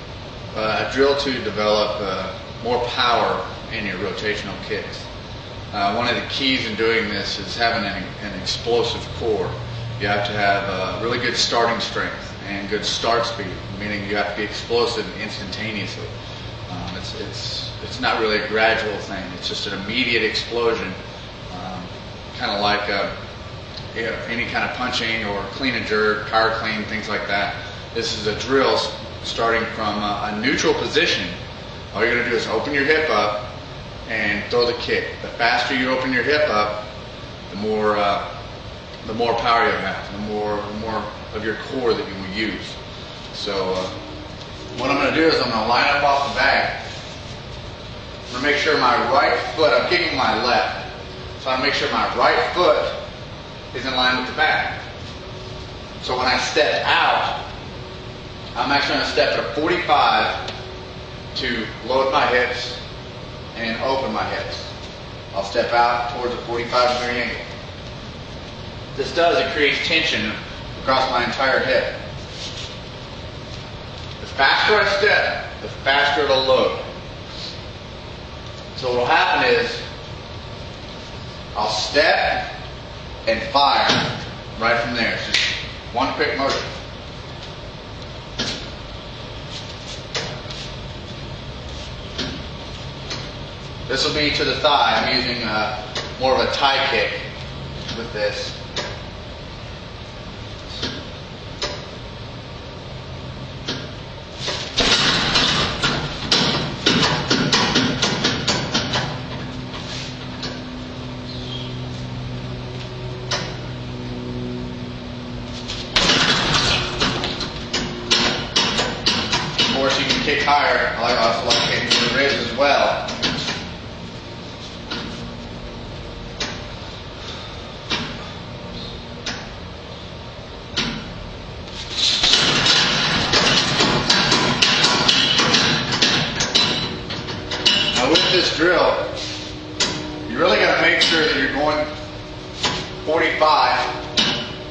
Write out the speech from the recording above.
uh, a drill to develop uh, more power in your rotational kicks. Uh, one of the keys in doing this is having an, an explosive core. You have to have uh, really good starting strength and good start speed, meaning you have to be explosive instantaneously. Um, it's, it's, it's not really a gradual thing. It's just an immediate explosion, um, kind of like a, any kind of punching or clean and jerk, power clean, things like that. This is a drill starting from a, a neutral position. All you're going to do is open your hip up and throw the kick. The faster you open your hip up, the more uh, the more power you have, the more the more of your core that you will use. So uh, what I'm going to do is I'm going to line up off the bag. I'm going to make sure my right foot, I'm kicking my left, so I'm going to make sure my right foot is in line with the back. So when I step out, I'm actually going to step at a 45 to load my hips and open my hips. I'll step out towards a 45 degree angle. This does, it creates tension across my entire hip. The faster I step, the faster it'll load. So what will happen is, I'll step and fire right from there. It's just one quick motion. This will be to the thigh. I'm using uh, more of a Thai kick with this. Kick higher. Like kicking to the ribs as well. Now with this drill, you really got to make sure that you're going 45